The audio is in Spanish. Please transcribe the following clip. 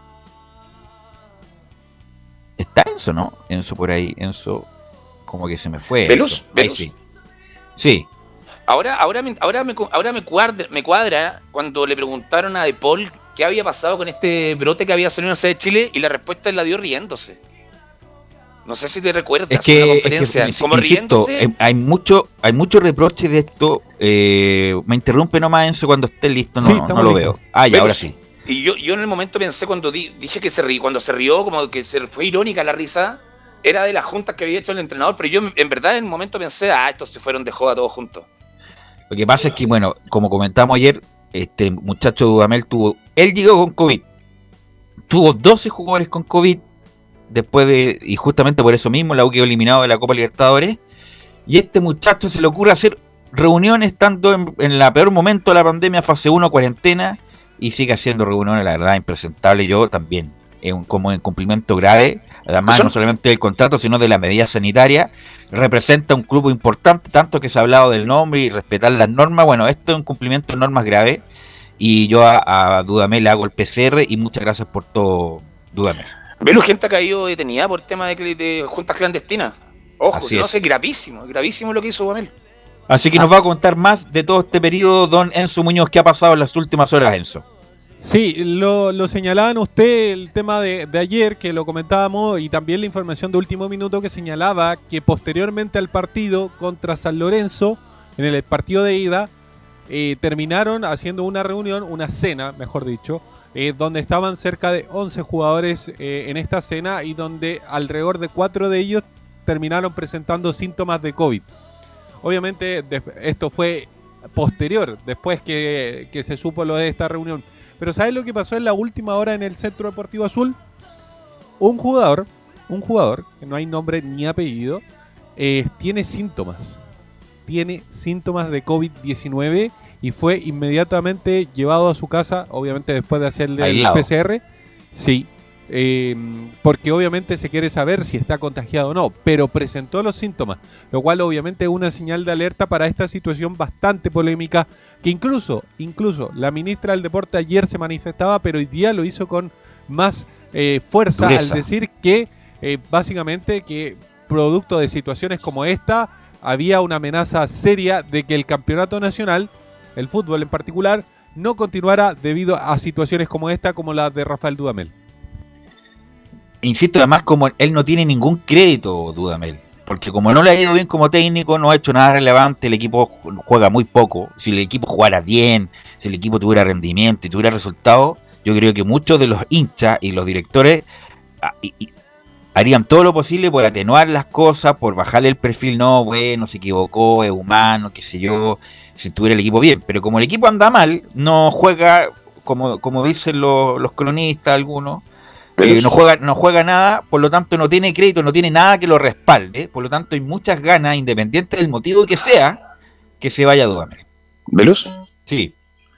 ¿Está Enzo, no? Enzo por ahí, Enzo, como que se me fue. ¿Velus? Sí. Sí, Ahora, ahora, me, ahora, me, cu- ahora me, cuadra, me cuadra cuando le preguntaron a De Paul qué había pasado con este brote que había salido en la sede de Chile y la respuesta él la dio riéndose. No sé si te recuerdas es que, la es que, conferencia, como insisto, riéndose. eh, hay mucho, hay mucho reproche de esto. eh, me interrumpe nomás Enzo cuando esté listo, no, Sí, no lo veo. Ah, ya, ahora sí. Y yo, yo en el momento pensé cuando di- dije que se rió, cuando se rió, como que se fue irónica la risa, era de las juntas que había hecho el entrenador, pero yo en verdad en el momento pensé, ah, estos se fueron de joda todos juntos. Lo que pasa es que, bueno, como comentamos ayer, este muchacho Dudamel tuvo. Él llegó con COVID. Tuvo 12 jugadores con COVID. Después de. Y justamente por eso mismo la U quedó eliminado de la Copa Libertadores. Y este muchacho se le ocurre hacer reuniones estando en, en la peor momento de la pandemia, fase 1, cuarentena. Y sigue haciendo reuniones, la verdad, impresentable. Yo también. Es un, como en cumplimiento grave. Además, Son- no solamente del contrato, sino de la medida sanitaria representa un club importante, tanto que se ha hablado del nombre y respetar las normas. Bueno, esto es un cumplimiento de normas grave. Y yo a, a Dudamel le hago el PCR y muchas gracias por todo, Dudamel. Velo, gente ha caído detenida por tema de, juntas clandestinas. Ojo, Así no es. sé, gravísimo, gravísimo lo que hizo Dudamel. Así que nos va a contar más de todo este periodo, don Enzo Muñoz, que ha pasado en las últimas horas, Enzo. Sí, lo, lo señalaban usted el tema de, de ayer, que lo comentábamos, y también la información de último minuto que señalaba que posteriormente al partido contra San Lorenzo, en el partido de ida, eh, terminaron haciendo una reunión, una cena, mejor dicho, eh, donde estaban cerca de 11 jugadores eh, en esta cena y donde alrededor de cuatro de ellos terminaron presentando síntomas de COVID. Obviamente esto fue posterior, después que, que se supo lo de esta reunión. Pero ¿sabes lo que pasó en la última hora en el Centro Deportivo Azul? Un jugador, un jugador, que no hay nombre ni apellido, eh, tiene síntomas. Tiene síntomas de COVID-19 y fue inmediatamente llevado a su casa, obviamente después de hacerle Aislado. el PCR. Sí, eh, porque obviamente se quiere saber si está contagiado o no, pero presentó los síntomas, lo cual obviamente es una señal de alerta para esta situación bastante polémica, que incluso, incluso la ministra del Deporte ayer se manifestaba, pero hoy día lo hizo con más eh, fuerza Dureza. al decir que eh, básicamente que producto de situaciones como esta había una amenaza seria de que el campeonato nacional, el fútbol en particular, no continuara debido a situaciones como esta, como la de Rafael Dudamel. Insisto, además, como él no tiene ningún crédito, Dudamel. Porque como no le ha ido bien como técnico, no ha hecho nada relevante, el equipo ju- juega muy poco. Si el equipo jugara bien, si el equipo tuviera rendimiento y tuviera resultados, yo creo que muchos de los hinchas y los directores ah, harían todo lo posible por atenuar las cosas, por bajarle el perfil, no, bueno, se equivocó, es humano, qué sé yo, si tuviera el equipo bien. Pero como el equipo anda mal, no juega, como, como dicen los, los cronistas algunos, eh, no juega no juega nada, por lo tanto no tiene crédito, no tiene nada que lo respalde, por lo tanto hay muchas ganas, independiente del motivo que sea, que se vaya Dudamel. ¿Velus? Sí.